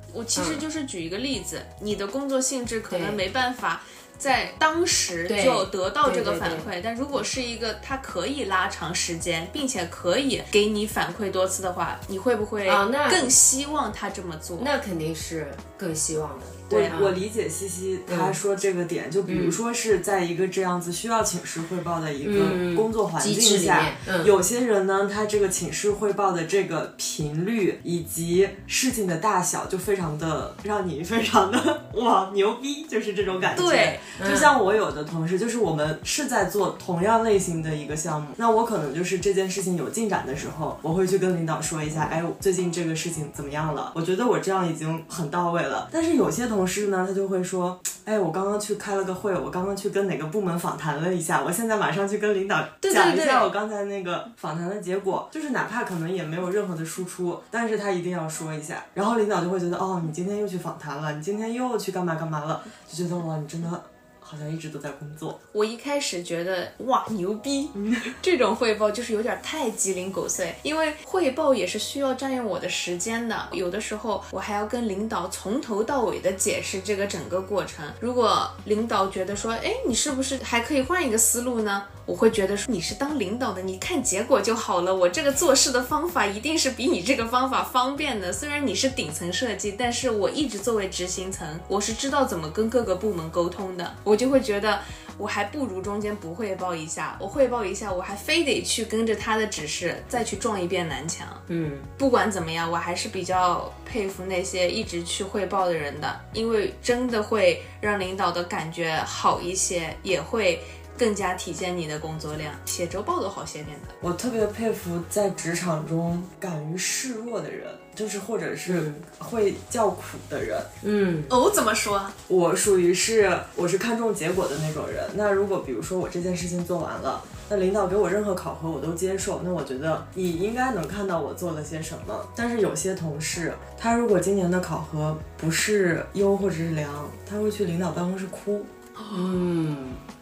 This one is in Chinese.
我其实就是举一个例子，你的工作性质可能对没办法。在当时对就得到这个对对反馈，但如果是一个它可以拉长时间，并且可以给你反馈多次的话，你会不会啊那更希望他这么做？那肯定是更希望的。我对啊我理解西西她说这个点，就比如说是在一个这样子需要请示汇报的一个嗯工作环机制境里下面，嗯有些人呢，他这个请示汇报的这个频率以及事情的大小，就非常的让你非常的 哇牛逼，就是这种感觉。对，嗯就像我有的同事，就是我们是在做同样类型的一个项目，那我可能就是这件事情有进展的时候，我会去跟领导说一嗯下，哎，我最近这个事情怎么样了？我觉得我这样已经很到位了。但是有些同事呢，他就会说，哎，我刚刚去开了个会，我刚刚去跟哪个部门访谈了一下，我现在马上去跟领导对讲一对下对我刚才那个访谈的结果，就是哪怕可能也没有任何的输出，但是他一定要说一下，然后领导就会觉得，哦，你今天又去访谈了，你今天又去干嘛干嘛了，就觉得哇，你真的。好像一直都在工作，我一开始觉得哇牛逼， 这种汇报就是有点太鸡零狗碎，因为汇报也是需要占用我的时间的，有的时候我还要跟领导从头到尾的解释这个整个过程。如果领导觉得说，哎，你是不是还可以换一个思路呢？我会觉得说你是当领导的，你看结果就好了。我这个做事的方法一定是比你这个方法方便的。虽然你是顶层设计，但是我一直作为执行层，我是知道怎么跟各个部门沟通的。我就会觉得，我还不如中间不汇报一下，我汇报一下，我还非得去跟着他的指示再去撞一遍南墙。嗯，不管怎么样，我还是比较佩服那些一直去汇报的人的，因为真的会让领导的感觉好一些，也会更加体现你的工作量。写周报都好写点的，我特别佩服在职场中敢于示弱的人，就是或者是会叫苦的人。嗯哦，怎么说？我属于是我是看重结果的那种人。那如果比如说我这件事情做完了，那领导给我任何考核我都接受，那我觉得你应该能看到我做了些什么。但是有些同事，他如果今年的考核不是优或者是良，他会去领导办公室哭，嗯，